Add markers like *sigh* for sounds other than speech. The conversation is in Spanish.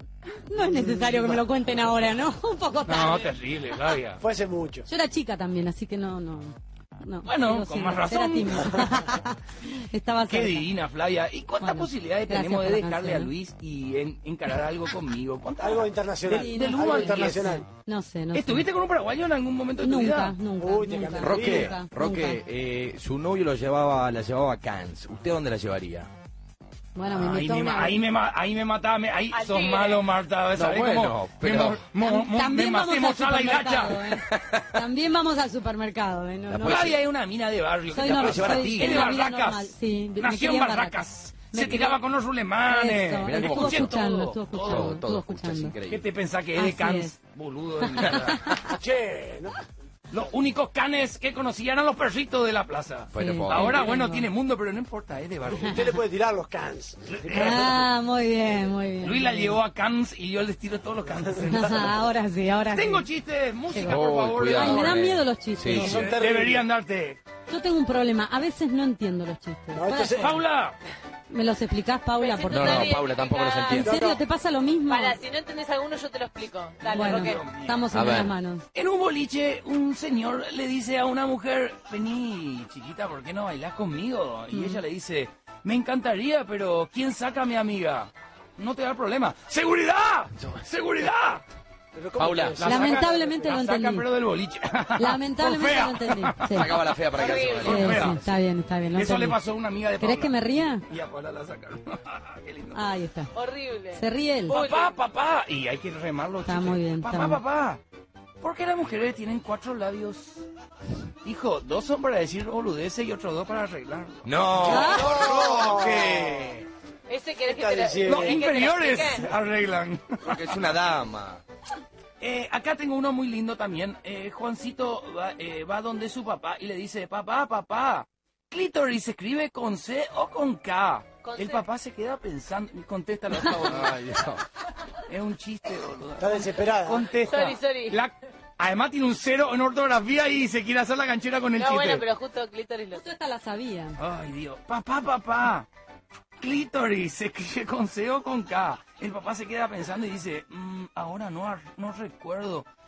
No es necesario que me lo cuenten ahora, ¿no? Un poco No, tarde. terrible, Flavia. Fue hace mucho. Yo era chica también, así que no, no. no Bueno, sigo con siendo- más razón. Era tímida. Estaba Qué cerca. divina, Flavia. ¿Y cuántas Bueno, posibilidades gracias tenemos de por la dejarle canción, a ¿eh? Luis y en- encarar algo conmigo? ¿Cuántas- Algo internacional. Sí, no, uno Algo al internacional. No sé, no sé. ¿Estuviste con un paraguayo en algún momento de tu Nunca, vida? nunca. Uy, te nunca, cambió. Roque, nunca, Roque, nunca. eh, su novio lo llevaba, la llevaba a Cannes. ¿Usted a dónde la llevaría? Bueno, me ahí, invitó me, a una- ma- ahí, me, ma- ahí me mataba, me- ahí Al sos tigre. malo, Marta. ¿sabés No, cómo? bueno, Me pero- mo- mo- mo- me También maté, vamos al mostrá la hilacha. supermercado, ¿eh? También vamos al supermercado, ¿eh? No, La no- puede- Flavia es una mina de barrio. que Soy te normal, puede llevar a soy- ti. soy Es de una mina normal, ¿eh? Barracas. Sí, me Nació quería en en Barracas. Me Se quería- tiraba con los rulemanes. Eso, Mirá cómo estuvo escuché escuchando, todo, estuvo todo, escuchando, estuvo escucha, es escuchando. ¿Qué te increíble. pensás que es de Así Cans? es. Boludo *laughs* de mierda. Che, ¿no? Los únicos canes que conocían eran los perritos de la plaza. Bueno, Sí. po- Ahora, Qué bueno, lindo. tiene mundo, pero no importa, es de *laughs* barrio. Usted le puede tirar los cans. Ah, muy bien, muy bien. Luis la llevó a Cans y yo les tiro todos los Cans. *laughs* ahora sí, ahora sí. Tengo chistes, música, Oh, por favor. cuidado, Ay, me dan eh. miedo los chistes. Sí, sí. Son terribles. Deberían darte. Yo tengo un problema, a veces no entiendo los chistes. No, esto es- Paula, ¿Me los explicás, Paula? Me Por siento No, favor? no, tan Paula, tampoco los identificada. ¿En entiendo. serio te pasa lo mismo? Para, si no entendés alguno, yo te lo explico. Dale, bueno, Roque. estamos A en ver. buenas manos. en un boliche, un señor le dice a una mujer, vení, chiquita, ¿por qué Mm. no bailás conmigo? Y ella le dice, me encantaría, pero ¿quién saca a mi amiga? no te da problema. ¡Seguridad! ¡Seguridad! Pero ¿cómo Paula, puede *laughs* ser? La Lamentablemente saca- lo la saca, entendí. pero del boliche. *laughs* *laughs* Lamentablemente Por fea. lo entendí. Sí. Sacaba la fea para que Horrible. se Sí, vaya. Por fea. sí, está bien, está bien. lo Eso le entendí. pasó a una amiga de Paula. ¿Querés que me ría? Y a Paula la sacaron. *laughs* Qué lindo. Ahí está. Horrible. Se ríe él. Papá, papá. Y hay que remarlo. Está chicos. muy bien, está Papá, muy bien. papá. ¿Por qué las mujeres tienen cuatro labios? Hijo, dos son para decir boludeces y otros dos para arreglarlo. No, ¿Ah? no, ¿qué? Ese querés que Está te lo- Eh, diciendo. Los querés que te lo inferiores explique. arreglan. Porque es una dama. Eh, acá tengo uno muy lindo también. Eh, Juancito va, eh, va donde su papá y le dice, papá, papá, clítoris se escribe con C o con K. Con El C. papá se queda pensando y contesta la otra Es un chiste, boludo. Está desesperada. Contesta. Sorry, sorry. La- Además tiene un cero en ortografía y se quiere hacer la canchera con el No, chiste. bueno, pero justo clítoris lo Yo esta la sabía. Ay, Dios. Papá, papá. Clítoris, se escribe con C o con K. El papá se queda pensando y dice, "Mm, ahora no, ar- no recuerdo.